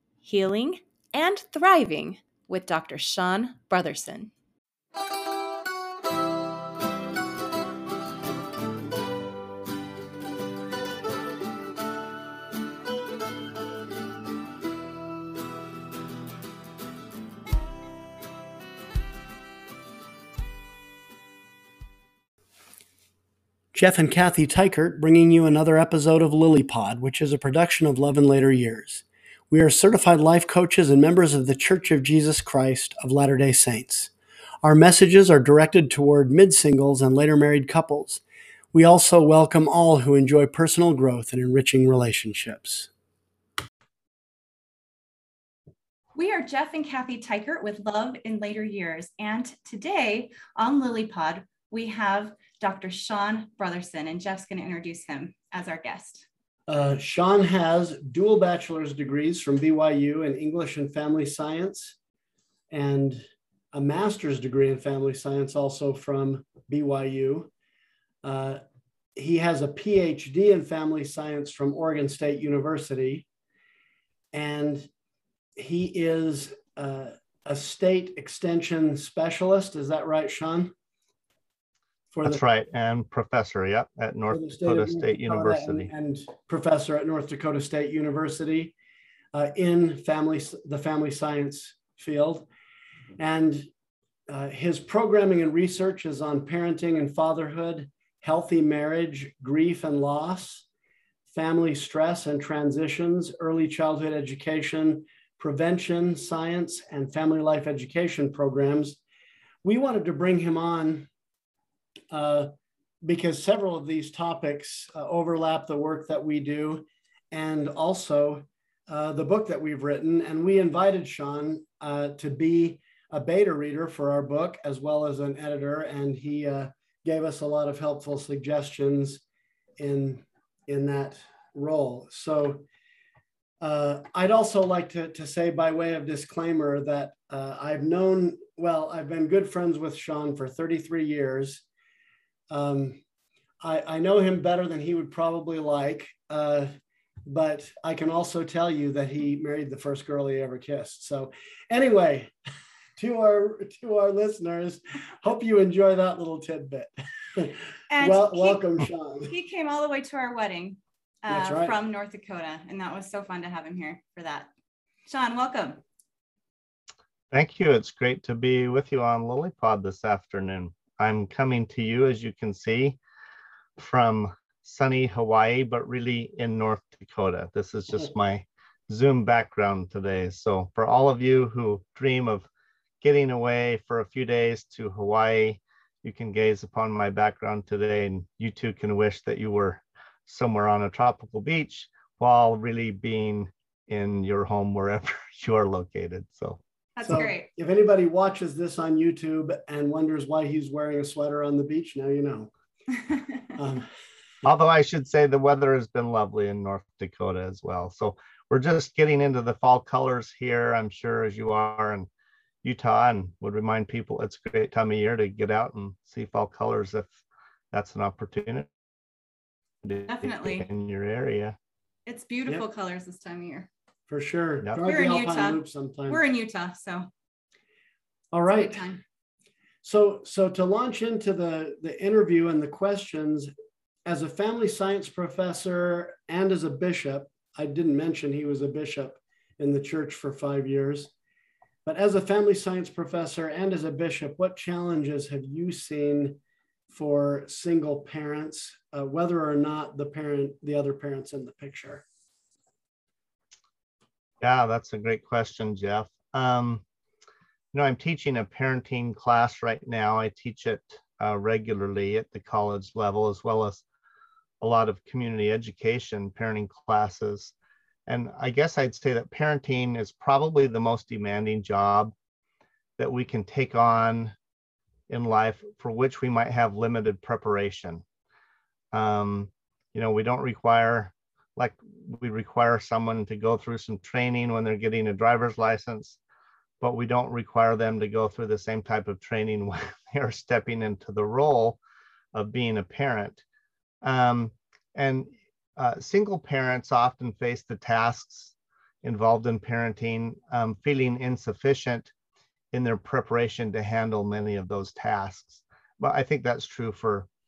Healing and Thriving with Dr. Sean Brotherson. Jeff and Kathy Teichert bringing you another episode of LilyPod, which is a production of Love in Later Years. We are certified life coaches and members of the Church of Jesus Christ of Latter day Saints. Our messages are directed toward mid singles and later married couples. We also welcome all who enjoy personal growth and enriching relationships. We are Jeff and Kathy Teichert with Love in Later Years. And today on LilyPod, we have Dr. Sean Brotherson, and Jeff's going to introduce him as our guest. Uh, Sean has dual bachelor's degrees from BYU in English and Family Science, and a master's degree in Family Science also from BYU. Uh, he has a PhD in Family Science from Oregon State University, and he is uh, a state extension specialist. Is that right, Sean? That's the, right, and professor, yep, at North Dakota State University, and, and, professor at North Dakota State University uh, in family the family science field, and uh, his programming and research is on parenting and fatherhood, healthy marriage, grief and loss, family stress and transitions, early childhood education, prevention, science, and family life education programs. We wanted to bring him on uh, because several of these topics uh, overlap the work that we do and also uh, the book that we've written. And we invited Sean uh, to be a beta reader for our book as well as an editor. And he uh, gave us a lot of helpful suggestions in, in that role. So uh, I'd also like to, to say, by way of disclaimer, that I've known, well, I've been good friends with Sean for 33 years. Um, I, I, know him better than he would probably like, uh, but I can also tell you that he married the first girl he ever kissed. So, anyway, to our to our listeners, hope you enjoy that little tidbit. And well, he, welcome, Sean. He came all the way to our wedding uh, right. from North Dakota, and that was so fun to have him here for that. Sean, welcome. Thank you. It's great to be with you on LilyPod this afternoon. I'm coming to you, as you can see, from sunny Hawaii, but really in North Dakota. This is just mm. my Zoom background today. So for all of you who dream of getting away for a few days to Hawaii, you can gaze upon my background today and you too can wish that you were somewhere on a tropical beach while really being in your home wherever you are located. So that's so great. If anybody watches this on YouTube and wonders why he's wearing a sweater on the beach, now you know. um, Although I should say the weather has been lovely in North Dakota as well. So we're just getting into the fall colors here, I'm sure, as you are in Utah, and would remind people it's a great time of year to get out and see fall colors if that's an opportunity. Definitely. In your area. It's beautiful yep. colors this time of year for sure. Yep. We're in Utah. We're in Utah, so. All right. So, so to launch into the the interview and the questions, as a family science professor and as a bishop, I didn't mention he was a bishop in the church for five years. But as a family science professor and as a bishop, what challenges have you seen for single parents, uh, whether or not the parent, the other parents in the picture? Yeah, that's a great question, Jeff. Um, you know, I'm teaching a parenting class right now. I teach it uh, regularly at the college level, as well as a lot of community education parenting classes. And I guess I'd say that parenting is probably the most demanding job that we can take on in life for which we might have limited preparation. Um, you know, we don't require like we require someone to go through some training when they're getting a driver's license, but we don't require them to go through the same type of training when they're stepping into the role of being a parent. Um, and uh, single parents often face the tasks involved in parenting um, feeling insufficient in their preparation to handle many of those tasks. But I think that's true for